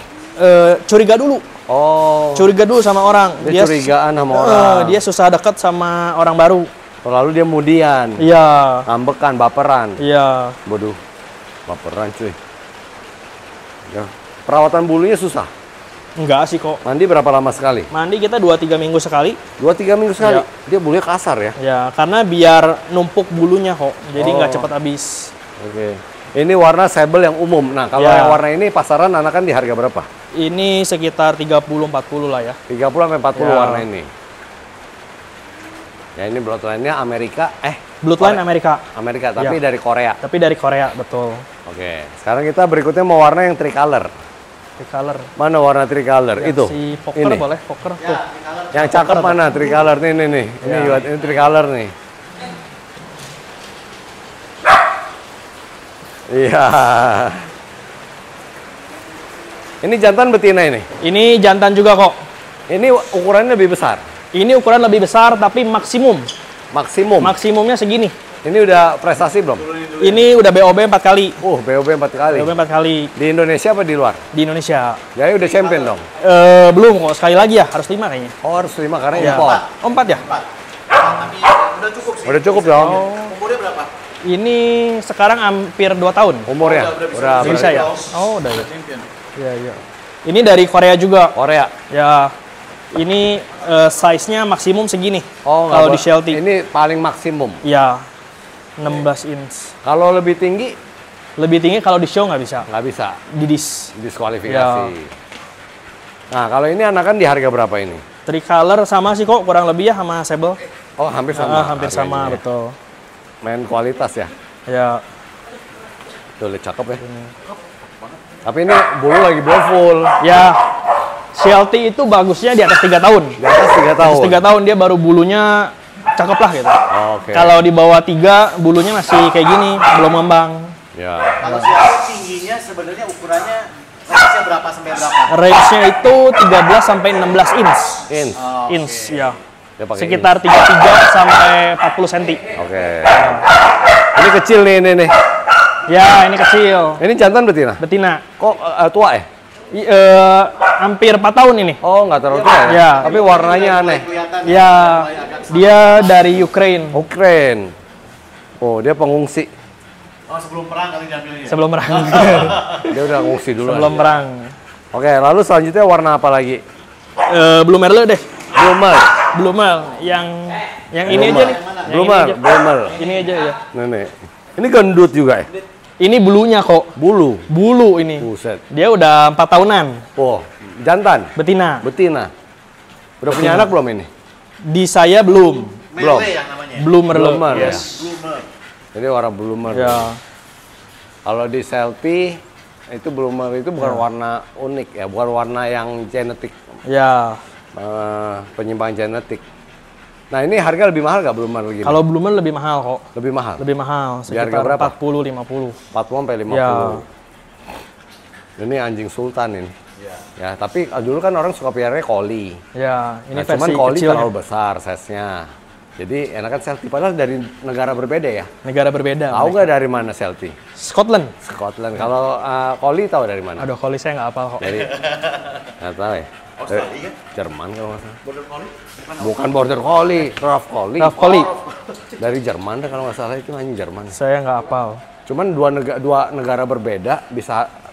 eh, curiga dulu. Oh. Curiga dulu sama orang. Dia curigaan sama eh, orang. Dia susah dekat sama orang baru. Lalu dia mudian. Iya. Ngambekan, baperan. Iya. Bodoh. Baperan cuy. Ya. Perawatan bulunya susah. Enggak sih kok. Mandi berapa lama sekali? Mandi kita 2-3 minggu sekali. Dua tiga minggu sekali. Iya. Dia bulunya kasar ya. Ya, karena biar numpuk bulunya kok. Jadi nggak Oh. cepat habis. Oke. Ini warna sable yang umum. Nah, kalau Ya. yang warna ini pasaran anakan di harga berapa? Ini sekitar 30-40 lah ya. 30 sampai 40 Ya. warna ini. Ya ini bloodline-nya Amerika, eh Bloodline Korea. Amerika, Amerika, tapi Ya. dari Korea. tapi dari Korea, betul. Oke, sekarang kita berikutnya mau warna yang tricolor. Tricolor. Mana warna tricolor? Ya, Itu. Si poker ini. boleh, poker tuh. Yang cakep mana tricolor nih nih nih. Ini Ya. ini tricolor nih. Iya. Ini jantan betina ini. Ini jantan juga kok. Ini ukurannya lebih besar. Ini ukuran lebih besar tapi maksimum. Maksimum. Maksimumnya segini. Ini udah prestasi belum? Ini udah BOB 4 kali. Uh, BOB 4 kali. BOB 4 kali Di Indonesia apa di luar? di Indonesia. Jadi udah champion dong. Eh belum kok, sekali lagi ya, harus 5 kayaknya. Oh, harus terima karena Ya. impor. Oh, 4 ya? Tapi udah cukup sih. Udah cukup dong. Umurnya berapa? Ini sekarang hampir 2 tahun. Umurnya udah bisa- udah Bisa ya? Oh, udah ya. Champion. Iya, iya. Ini dari Korea juga. Korea. Ya. Ini eh, size-nya maksimum segini. Oh, nggak kalau di Shelty. Ini paling maksimum. Ya. 16 inch. Kalau lebih tinggi Lebih tinggi kalau di show nggak bisa. nggak bisa Didis. diskualifikasi. Nah, kalau ini anakan di harga berapa ini? Tricolor sama sih kok, kurang lebih ya sama Sable. Oh, hampir sama. Ah, hampir sama, ya. betul. Main kualitas ya. Ya, Tuh, lihat cakep ya. Tapi ini bulu lagi belum full. ya. Shelty itu bagusnya di atas tiga tahun. Di atas 3 Atas tahun. tiga tahun dia baru bulunya cakep lah gitu. Oke. Kalau di bawah tiga bulunya masih kayak gini, belum ngembang. Ya. Kalau siapa tingginya sebenarnya ukurannya range-nya berapa sampai berapa? Range-nya itu 13 sampai 16 inch. In. Oh, Inch, ya. Dia pakai Sekitar 33 sampai 40 cm. Oke. Ini kecil nih, ini nih. Ya, ini kecil. Ini jantan betina. Betina. Kok eh, tua ya? I- eh, hampir 4 tahun ini. Oh, nggak terlalu tua ya? Ya. Tapi warnanya aneh. Ya, dia dari Ukraine keren. Oh, dia pengungsi. Oh, sebelum perang kali diambilnya. sebelum perang. Dia udah ngungsi dulu. sebelum perang. Oke, lalu selanjutnya warna apa lagi? Eh, belum Merle deh. Bloomer. Bloomer yang yang ini aja nih. Aja. bloomer. Ini aja ya. Nenek. Ini gendut juga ya? Ini bulunya kok. Bulu. Bulu ini. Buset. Dia udah empat tahunan. Oh, jantan. Betina. Betina. Udah punya anak belum ini? Di saya belum. Belum. Merle yang namanya. Belum. Bloomer ya. Yes. Bloomer. Ini warna bloomer. Ya. Kalau di selfie itu bloomer itu bukan Ya. warna unik ya, bukan warna yang genetik Ya. eh, penyimpangan genetik. Nah ini harga lebih mahal nggak bloomer gini? Kalau Bloomer lebih mahal kok. lebih mahal, Lebih mahal. Di harga Sekitar berapa? 40 50. 40 sampai 50. Ya. Ini anjing sultan ini. Ya, tapi dulu kan orang suka piaranya koli. Ya, ini Nah, cuman versi koli kecilnya. terlalu besar size-nya. Jadi enakan Celtic padahal dari negara berbeda ya. Negara berbeda. Tahu nggak dari mana Celtic? Scotland. Scotland. Kalau uh, koli tahu dari mana? Aduh, koli saya nggak hafal kok. Dari nggak tahu ya. Australia kan? Jerman kalau nggak salah. Border collie? Bukan. Bukan border collie, rough collie. Rough collie. Dari Jerman deh kalau nggak salah itu anjing Jerman. Saya nggak hafal. Cuman dua negara dua negara berbeda bisa